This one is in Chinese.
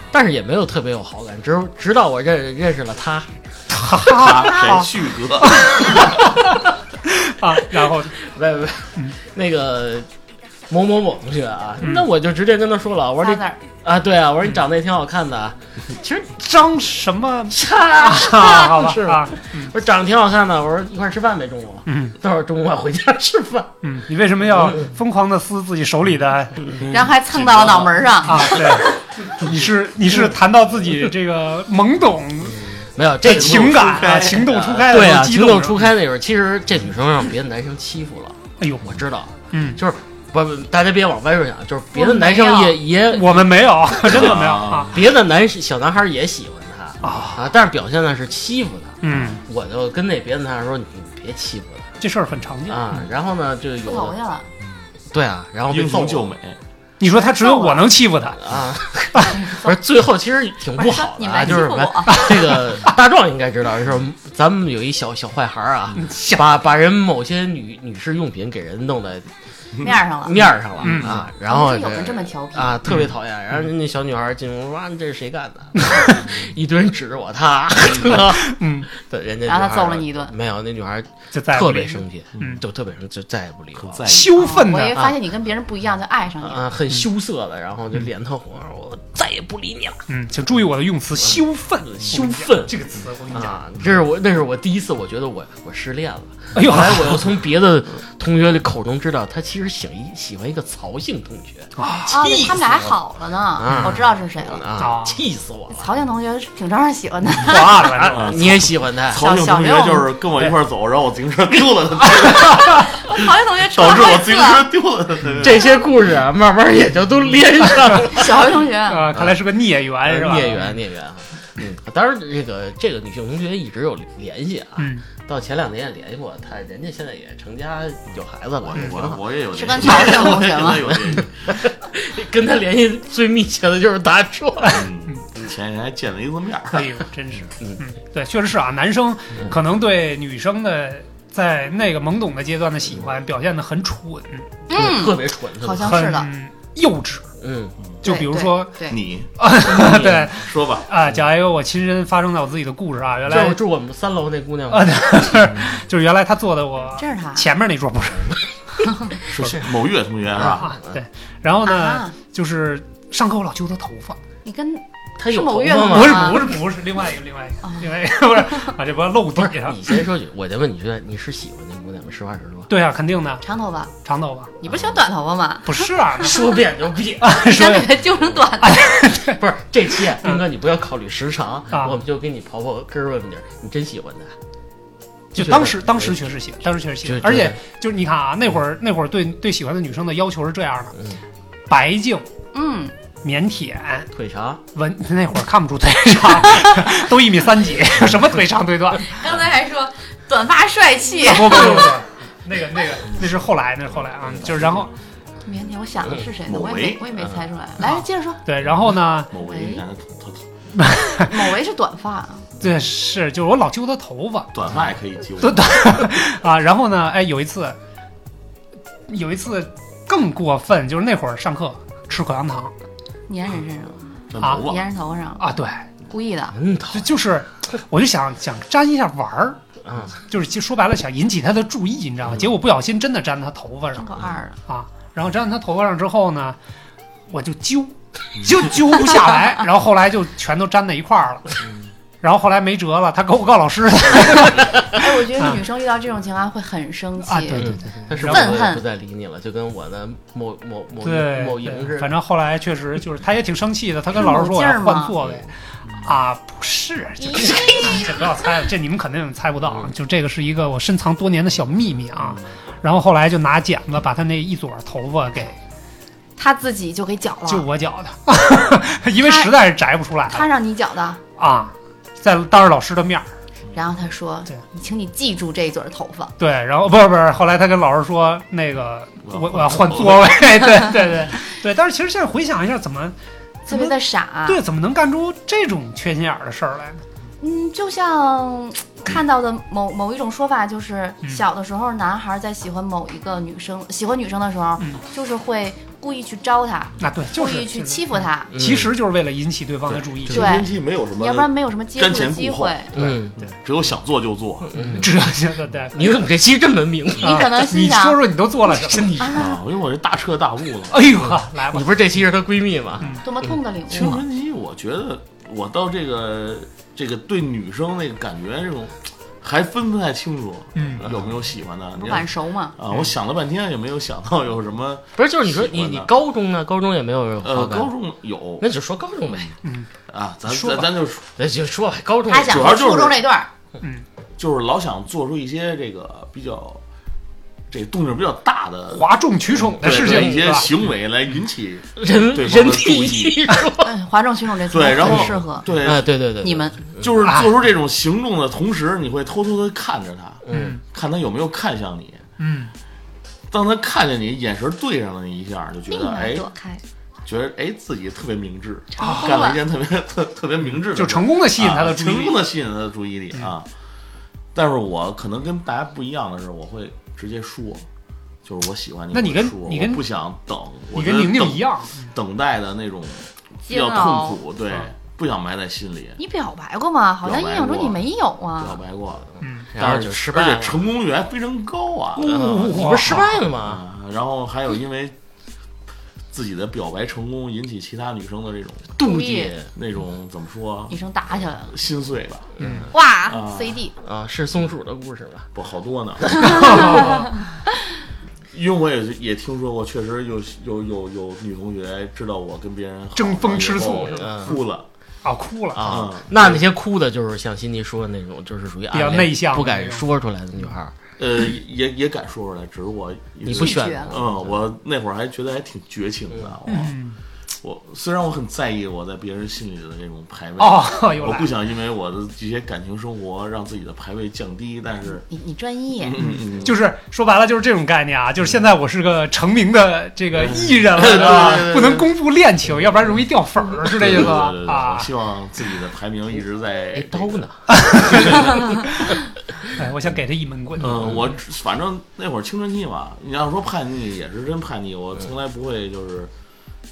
但是也没有特别有好感，直直到我认认识了他，啊谁去哥？ 啊，然后喂喂，喂嗯那个某某某同学啊，嗯那我就直接跟他说了，我说你仨字儿，啊，对啊，我说你长得也挺好看的 啊，其实张什么差，啊？好吧是啊，我说长得挺好看的，我说一块儿吃饭呗，中午，嗯待会儿中午我回家吃饭，嗯，你为什么要疯狂的撕自己手里的 然后还蹭到了脑门儿上。啊？对，你是你是谈到自己这个懵懂没有这的个情感啊，情情窦初开的对啊，激情动窦是吧初，开那会儿，其实这女生让别的男生欺负了，哎呦，我知道，嗯，就是不不，大家别往歪处想，就是别的我没男生有也也我们没有， 真的没有啊别的男生小男孩也喜欢她啊，啊，但是表现的是欺负她，嗯，我就跟那别的男孩说你别欺负这事儿很常她嗯见啊，然后呢就有出头去的了，对啊，然后被英揍了雄救美，你说他只有我能欺负他， 啊，不是最后其实挺不好你的啊，们还欺就负是我，这个大壮应该知道，就是咱们有一小小坏孩儿啊，嗯把把人某些女女士用品给人弄在面儿上了。面儿上了、嗯啊，然后真有人哦这么嗯调皮，啊，特别讨厌。然后那小女孩进屋说：“啊，这是谁干 的？”一堆人指着我，她，嗯， 对，人家然后女孩她儿揍了你一顿没有，那女孩儿就再也不特别理生气，嗯就特别生气，就再也不理我很了。在意。羞愤啊我以为的，发现你跟别人不一样，就爱上你了。啊，嗯很羞涩的，然后就脸特红，我再也不理你了嗯，请注意我的用词，羞愤，羞愤这个词，我跟你讲，啊！这是我，那是我第一次，我觉得我我失恋了。哎呦后，来我又从别的同学的口中知道，他其实喜一喜欢一个曹姓同学哦啊，对他们俩还好了呢啊，我知道是谁了。啊啊，气死我了！曹健同学挺招人喜欢的，破案了，啊，你也喜欢他？曹静同学就是跟我一块儿走，然后我自行车丢了他，曹健同学出导了致我好自几次行啊。车丢了他。对这些故事啊，慢慢也就都连上了。小学同学，啊，看来是个 孽缘，是吧？孽缘，孽缘啊。嗯，当然，这个这个女性同学一直有联系啊，嗯，到前两年也联系过她，人家现在也成家有孩子了，哎也挺我好。我也有这是个，跟曹静同我也学跟吗 他有这个。跟她联系最密切的就是大壮，嗯前几天还见了一次面儿， 哎呦，真是，嗯嗯，对，确实是啊，男生可能对女生的在那个懵懂的阶段的喜欢表现的很蠢，嗯，特别蠢，特别好像是的。很幼稚，嗯，就比如说，对， 对你对说吧，啊，讲一个我亲身发生在我自己的故事啊，原就是来住我们三楼那姑娘，啊，对就是原来他坐的我对这是他前面那桌不是是某月同学是吧？ 啊，对，然后呢啊，就是上课我老揪他头发，你跟她有是某头月发吗吗不？是啊不是不是，另外一个另外一个啊另外一个不是啊，这不要露不底是，上嗯你，先说句，我就问你句，你是喜欢那姑娘吗？实话实说，对啊，肯定的，长头发，长头发你不是喜欢短头发吗？不是 啊， 说变就变，那你说刚才揪成短的， 不是这期啊，斌哥你不要考虑时长啊，我们就给你刨刨根儿问问底儿，你真喜欢她？就觉得当时当时确实喜欢，当时确实喜就欢，觉而且得就是你看啊，那会儿那会儿对对喜欢的女生的要求是这样的：嗯白净、嗯，腼腆、腿长，文。那会儿看不出腿长， 都一米三几， 什么腿长腿短？刚才还说短发帅气，不不不不，那个那个那是后来，那是后来啊，就是然后腼腆，我想的是谁呢？某我也为没我也没猜出来。来，接着说，对，然后呢，某维，你看他某维是短发，对是就是我老揪她头发短发也可以揪，对啊，然后呢，哎有一次，有一次更过分，就是那会儿上课吃口香糖粘人身上了，那啊头发粘人头上了，啊，对，故意的。嗯，讨就就是我就想想沾一下玩儿。啊，就是其实说白了想引起他的注意，你知道吗？结果不小心真的粘他头发上上高二了，啊，然后粘他头发上之后呢，我就揪，就揪不下来，然后后来就全都粘在一块儿了。然后后来没辙了，他告我告老师去哎，我觉得女生遇到这种情况会很生啊，对对气，对她是不愤是恨也不再理你了？就跟我的某某某对，某营对似反的，正后来确实就是他也挺生气的，他跟老师说我要换座位。啊，不是，这这 这不要猜了，这你们肯定猜不到啊。就这个是一个我深藏多年的小秘密啊。然后后来就拿剪子把他那一撮头发给他自己就给绞了，就我绞 的，因为实在是摘不出来他让你绞的，啊。在当着老师的面儿，然后他说对：“你请你记住这一撮儿头发。对，然后不是不是，后来他跟老师说，那个我我我要换座位，对对对对。但是其实现在回想一下，怎么”特别的傻，啊对怎么能干出这种缺心眼儿的事儿来呢？嗯，就像看到的某某一种说法，就是嗯小的时候，男孩在喜欢某一个女生、喜欢女生的时候嗯，就是会故意去招她，那对，就故是意去欺负，她，嗯就是其实就是为了引起对方的注意。对青春期没有什么要不然没有什么接触瞻的前机顾后会。嗯，只有想做就做嗯这些的对，你怎么这期这么明白？你可能啊心你想说说你都做了什么？你啊！嗯因为我这大彻大悟了。哎呦呵，来吧你，不是这期是她闺蜜吗？多么痛的领青悟啊！春期，我觉得我到这个这个对女生那个感觉，这种还分不太清楚，嗯有没有喜欢的？不你晚熟嘛，啊，我想了半天也没有想到有什么。不是，就是你说喜你欢的你高中呢？高中嗯也没有嗯呃，好感高中有那就说高中呗，啊，咱哎说吧咱咱就说那呃就说吧，高中他想主说要就是初中这段儿，就是老想做出一些这个比较这动静比较大的哗众取宠的对事对情一是些吧？行为来引起人对人方的注体意艺术嗯，哗众取宠这词对，然后很适合 对嗯啊，对对对，你们。就是做出这种行动的同时，你会偷偷的看着他，嗯，看他有没有看向你。嗯，当他看见你，眼神对上了你一下，就觉立得马哎，躲开，觉得哎自己特别明智，成功干了一了。件特别 特特别明智的事，就成功的吸引他的啊注意成力嗯功。的吸引他的注意力啊。但是我可能跟大家不一样的是，我会直接说，就是我喜欢你，那你跟我说你跟我不想等，我你觉跟得宁宁等一样，等待的那种比煎较熬啊痛苦，对啊嗯，不想埋在心里，你表白过吗？好像表印白象中过你没有表啊。白过，嗯，然后但是就失败而了且，成功率还非常高啊。嗯你不是失败了吗？啊，然后还有因为自己的表白成功引起其他女生的这种妒妒忌忌那种怎么说女生打起来了，心碎吧，哇啊，CD 啊，是松鼠的故事吧？不好多呢。因为我也也听说过，确实有有有有女同学知道我跟别人好争风吃醋是然后吧哭了。啊，哭了，啊嗯，那那些哭的，就是像辛迪说的那种，就是属于暗恋比较内向的不敢说出来的女孩。呃，也也敢说出来，只是我你不选拒绝了嗯，我那会儿还觉得还挺绝情的。我嗯，我虽然我很在意我在别人心里的这种排位，哦，又我来不，想因为我的这些感情生活让自己的排位降低，但是你你专业，嗯嗯，就是说白了就是这种概念啊，就是现在我是个成名的这个艺人了，对对是吧对对对不能公布恋情，要不然容易掉粉儿，是这意思吧对对对对？我啊，希望自己的排名一直在哎，这刀个呢？哎，我想给他一闷棍。嗯，我只反正那会儿青春期嘛，你要说叛逆也是真叛逆，我从来不会就是，